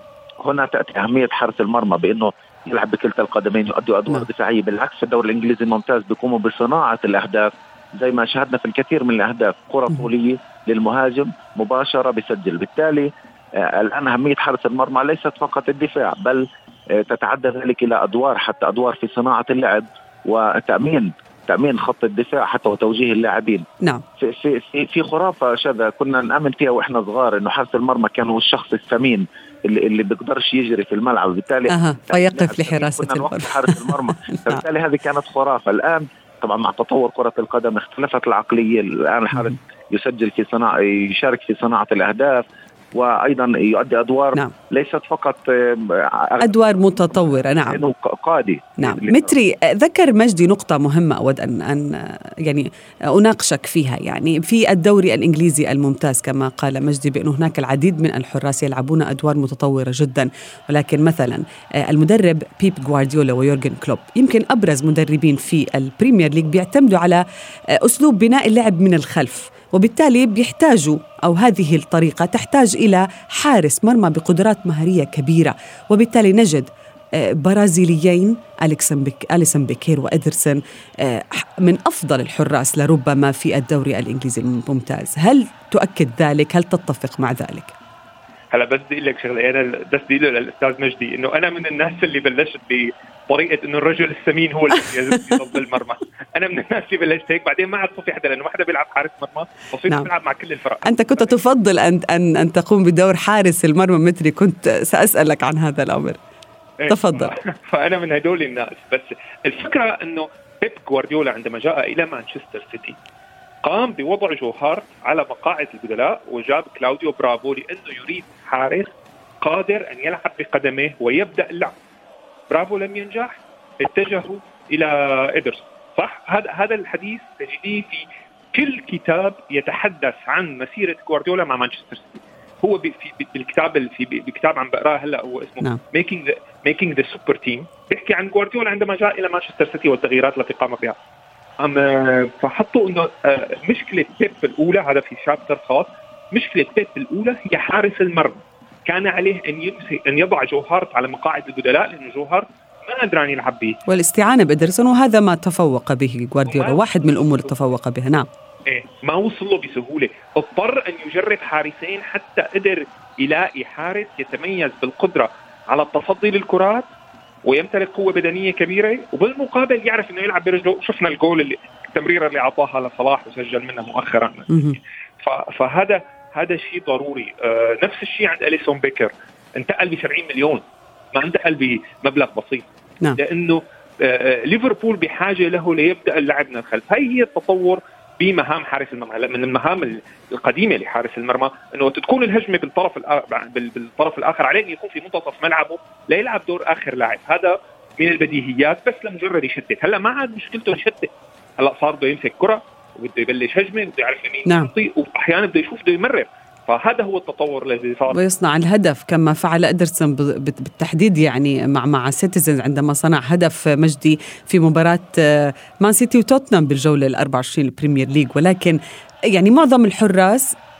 هنا تأتي أهمية حارس المرمى بأنه يلعب بكلتا القدمين يؤدي أدوار نعم. دفاعية بالعكس الدوري الإنجليزي الممتاز بيقوموا بصناعة الأهداف. زي ما شاهدنا في الكثير من الأهداف كرة طوليه للمهاجم مباشرة بسجل بالتالي آه الآن أهمية حارس المرمى ليست فقط الدفاع بل آه تتعدى ذلك إلى أدوار حتى أدوار في صناعة اللعب وتأمين تأمين خط الدفاع حتى وتوجيه اللاعبين. نعم. في في في, في خرافة شذا كنا نأمن فيها وإحنا صغار إنه حارس المرمى كان هو الشخص الثمين اللي اللي بيقدرش يجري في الملعب. بالتالي أها فيقف لحراسة المرمى. حارس المرمى. فبالتالي هذه كانت خرافة. الآن طبعا مع تطور كرة القدم اختلفت العقلية. الآن الحارس يسجل في صناعه يشارك في صناعة الأهداف. وأيضا يؤدي أدوار نعم. ليست فقط آه، أدوار متطورة نعم. قادي نعم. متري ذكر مجدي نقطة مهمة أود ان أن يعني أناقشك فيها. يعني في الدوري الإنجليزي الممتاز كما قال مجدي بانه هناك العديد من الحراس يلعبون أدوار متطورة جدا. ولكن مثلا آه، المدرب بيب غوارديولا ويورجن كلوب يمكن أبرز مدربين في البريمير ليج بيعتمدوا على آه، أسلوب بناء اللعب من الخلف. وبالتالي بيحتاجوا أو هذه الطريقة تحتاج إلى حارس مرمى بقدرات مهارية كبيرة وبالتالي نجد آه، برازيليين أليسن بيكير وإدرسون آه، من أفضل الحراس لربما في الدوري الإنجليزي الممتاز هل تؤكد ذلك؟ هل تتفق مع ذلك؟ هلا بس بدي أقول لك شغلة أنا بس بدي أقول للأستاذ مجدي إنه أنا من الناس اللي بلشت بطريقة إنه الرجل السمين هو اللي يضب المرمى، أنا من الناس اللي بلشت هيك بعدين ما عاد صفي حدا لأنه ما حدا بيلعب حارس مرمى وصرت نعم. بلعب مع كل الفرق. أنت كنت تفضل ان ان أن تقوم بدور حارس المرمى مثلي كنت سأسألك عن هذا الأمر. إيه، تفضل. فأنا من هدول الناس. بس الفكرة إنه بيب جوارديولا عندما جاء إلى مانشستر سيتي قام بوضع جوهار على مقاعد البدلاء وجاب كلاوديو برافو لأنه يريد حارس قادر أن يلعب بقدميه ويبدأ اللعب. برافو لم ينجح اتجهوا إلى ادرسون صح؟ هذا هذا الحديث تجديه في كل كتاب يتحدث عن مسيرة جوارديولا مع مانشستر سيتي. هو في بالكتاب في بكتاب عم بقراه هلا هو اسمه ميكينج ذا ميكينج ذا سوبر تيم بيحكي عن جوارديولا عندما جاء إلى مانشستر سيتي والتغييرات التي قام بها. أم فحطوا إنه آه، مشكلة بيب الأولى هذا في شابتر خاص. مشكلة بيب الأولى هي حارس المرمى. كان عليه أن أن يضع جوهارت على مقاعد البدلاء لأنه جوهارت ما قدران يلعب به. والاستعانة بادرسون وهذا ما تفوق به جوارديولا واحد من الأمور اللي تفوق بها نعم. إيه ما وصل له بسهولة. اضطر أن يجرب حارسين حتى قدر يلاقي حارس يتميز بالقدرة على التصدي للكرات. ويمتلك قوة بدنية كبيرة وبالمقابل يعرف إنه يلعب برجله. شفنا الجول اللي التمريره اللي أعطاها لصلاح وسجل منها مؤخرا. فهذا هذا شيء ضروري. آه نفس الشيء عند أليسون بيكر. انتقل ب 70 مليون. ما انتقل بمبلغ بسيط. نعم. لأنه ليفربول بحاجة له ليبدأ اللعب من الخلف. هي هي التطور بمهام حارس المرمى هلا من المهام القديمة لحارس المرمى إنه تكون الهجمة بالطرف بالطرف الآخر عليه إنه يكون في منتصف ملعبه ليلعب دور آخر لاعب. هذا من البديهيات بس لمجرد يشتت. هلأ ما عاد مشكلته يشتت. هلأ صار بده يمسك كرة وبده يبلش هجمة بده يعرف يمين نعم. وأحيانا بده يشوف بده يمرر. فهذا هو التطور الذي صار. ويصنع الهدف كما فعل إدرسون بالتحديد يعني مع مع سيتيزنز عندما صنع هدف مجدي في مباراة مان سيتي وتوتنهام بالجولة ال 24 البريمير ليج ولكن يعني معظم الحراس